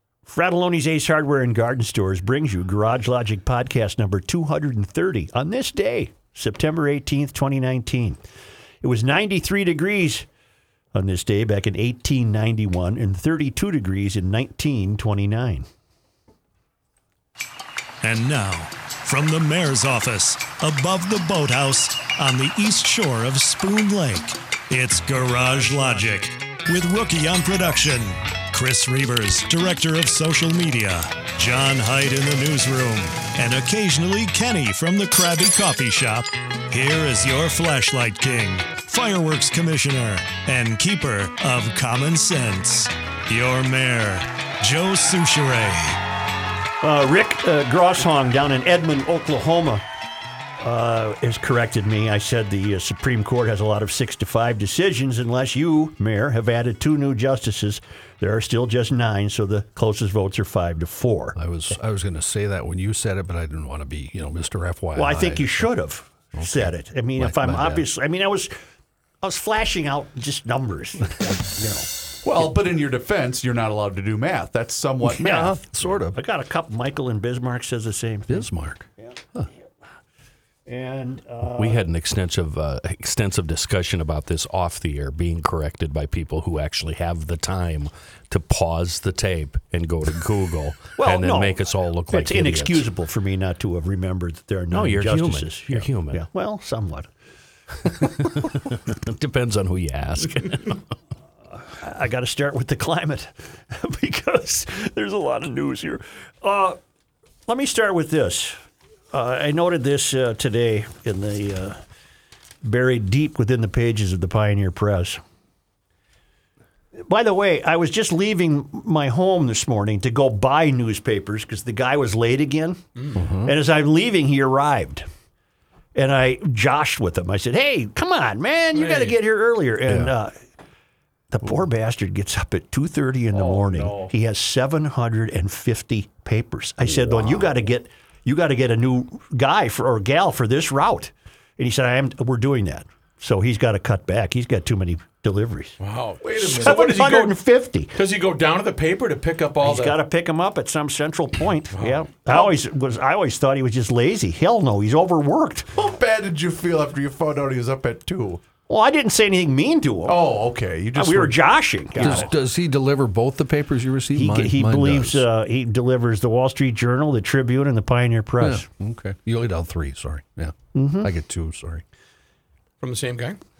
Fratallone's Ace Hardware and Garden Stores brings you Garage Logic podcast number 230 on this day, September 18th, 2019. It was 93 degrees on this day back in 1891 and 32 degrees in 1929. And now, from the mayor's office, above the boathouse, on the east shore of Spoon Lake, it's Garage Logic with Rookie on production, Chris Reavers, director of social media, John Hyde in the newsroom, and occasionally Kenny from the Krabby Coffee Shop. Here is your flashlight king, fireworks commissioner, and keeper of common sense, your mayor, Joe Soucheray. Uh, Rick uh, Grosshong down in Edmond, Oklahoma, uh, has corrected me. I said the uh, Supreme Court has a lot of six to five decisions. Unless you, Mayor, have added two new justices, there are still just nine. So the closest votes are five to four. I was I was going to say that when you said it, but I didn't want to be you know Mr. FYI. Well, I think you should have said it. I mean, My- if I'm obviously, bad. I mean, I was, I was flashing out just numbers. you know, Well, but in your defense, you're not allowed to do math. That's somewhat Yeah. math. sort of I got a couple. Michael and Bismarck says the same thing. Bismarck. And uh, We had an extensive uh, extensive discussion about this off the air, being corrected by people who actually have the time to pause the tape and go to Google well, and then no, make us all look like it's idiots. inexcusable for me not to have remembered that there are No, nine you're human. justices. You're Yeah. human. Yeah. Well, somewhat. It depends on who you ask. I got to start with the climate because there's a lot of news here. Uh, let me start with this. Uh, I noted this uh, today in the uh, buried deep within the pages of the Pioneer Press. By the way, I was just leaving my home this morning to go buy newspapers because the guy was late again. And as I'm leaving, he arrived. And I joshed with him. I said, "Hey, come on, man! You got to get here earlier." And uh, the poor bastard gets up at two thirty in the morning. He has seven hundred and fifty papers. I said, "Well, you got to get you got to get a new guy for or gal for this route." And he said, "I am. We're doing that." So he's got to cut back. He's got too many deliveries. Wow. Wait a minute. So what does he go? and fifty. Does he go down to the paper to pick up all He's the? got to pick him up at some central point. Yeah, I always was. I always thought he was just lazy. Hell no, he's overworked. How bad did you feel after you found out he was up at two? Well, I didn't say anything mean to him. Oh, okay. You just we were joshing. Does, does he deliver both the papers you receive? He, Mine- he mine believes does. uh, he delivers the Wall Street Journal, the Tribune, and the Pioneer Press. Yeah, okay. You only down three. Sorry. Yeah. Mm-hmm. I get two. Sorry. from the same guy.